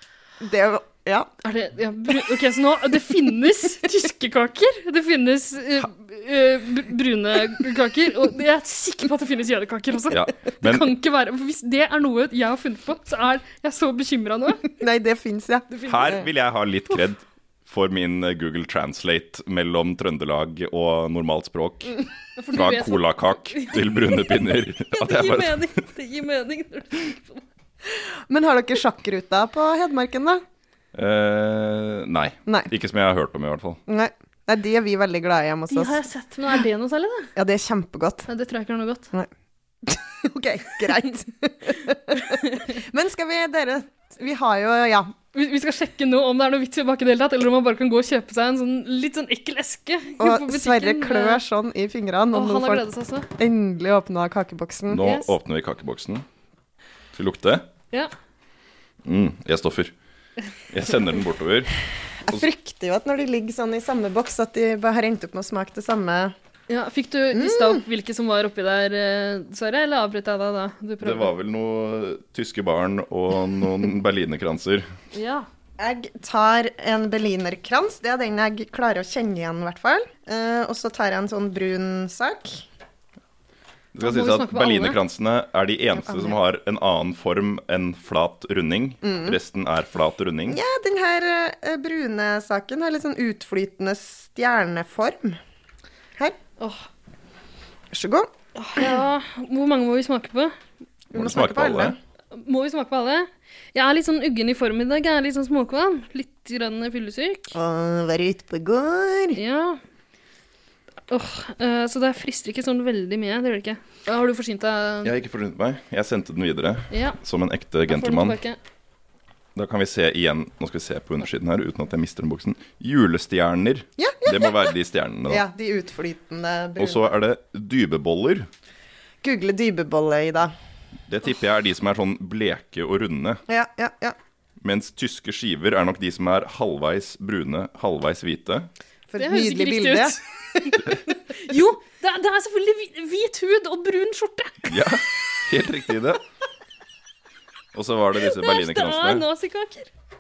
Det er jo Ja. Er det, ja, bru- ok, så nå, Det finnes tyske kaker. Det finnes eh, eh, br- brune kaker. Og jeg er sikker på at det finnes jødekaker også. Ja. Det Men kan ikke være, for Hvis det er noe jeg har funnet på, så er jeg så bekymra nå. Nei, det fins, ja. Her vil jeg ha litt kred for min eh, Google Translate mellom Trøndelag og normalt språk. For du Fra vet- colakak til brune pinner. At Det jeg gir bare, mening. Det gir mening. Men har dere sjakkruta på Hedmarken, da? Eh, nei. Nei. Ikke som jeg har hørt om, i hvert fall. Nei. Nei, de er vi veldig glade i hjemme hos De har oss. jeg sett, men er det noe særlig, da? Ja, det er kjempegodt. Nei, det tror jeg ikke er noe godt. OK, greit. Men skal vi, dere Vi har jo, ja. Vi, vi skal sjekke nå om det er noe vits i å bake i det hele tatt, eller om man bare kan gå og kjøpe seg en sånn litt sånn ekkel eske eh, Og Sverre klør sånn i fingrene Å, om han noen har folk gledet seg så. endelig åpna kakeboksen. Nå Mm, Yes. åpner vi kakeboksen. Skal vi lukte? Ja. Mm, jeg stoffer. Jeg sender den bortover. Jeg frykter jo at når de ligger sånn i samme boks, at de bare har endt opp med å smake det samme Ja, fikk du lista opp hvilke som var oppi der, eh, Sverre? Eller avbrøt jeg deg da? Du prøvde. Det var vel noen tyske barn og noen berlinerkranser. Ja. Jeg tar en berlinerkrans. Det er den jeg klarer å kjenne igjen, i hvert fall. Eh, og så tar jeg en sånn brun sak. Det skal Da må sies vi at snakke med alle. Berlinerkransene er de eneste som har en annen form enn flat runding. Mm. Resten er flat runding. Ja, den her eh, brune saken har litt sånn utflytende stjerneform. Her. Åh. Vær så god. ja. Hvor mange må vi smake på? Vi Må må du smake smake på på alle. alle? Må vi smake på alle? Jeg er litt sånn uggen i form i dag. Jeg er litt sånn småkvalm. Litt grann fyllesyk. Å, være ute på gård. Ja. Åh, eh, så det frister ikke sånn veldig mye. Det gjør det ikke. Ja, Har du forsynt deg? Jeg har ikke forsynt meg. Jeg sendte den videre Ja. som en ekte da får du den gentleman. tilbake. Da kan vi se igjen Nå skal vi se på undersiden her uten at jeg mister den buksen. Julestjerner. Ja, Det må være de stjernene, da. Ja, de utflytende Og brune. så er det dybeboller. Google dybebolle, Ida. Det tipper jeg er de som er sånn bleke og runde. Ja, ja, ja. Mens tyske skiver er nok de som er halvveis brune, halvveis hvite. For et Det høres ikke nydelig riktig bilde. ut. jo, det er, det er selvfølgelig hvi- hvit hud og brun skjorte. Ja, helt riktig det. Og så var det disse Det er Eh, berlinerkransene. nazikaker.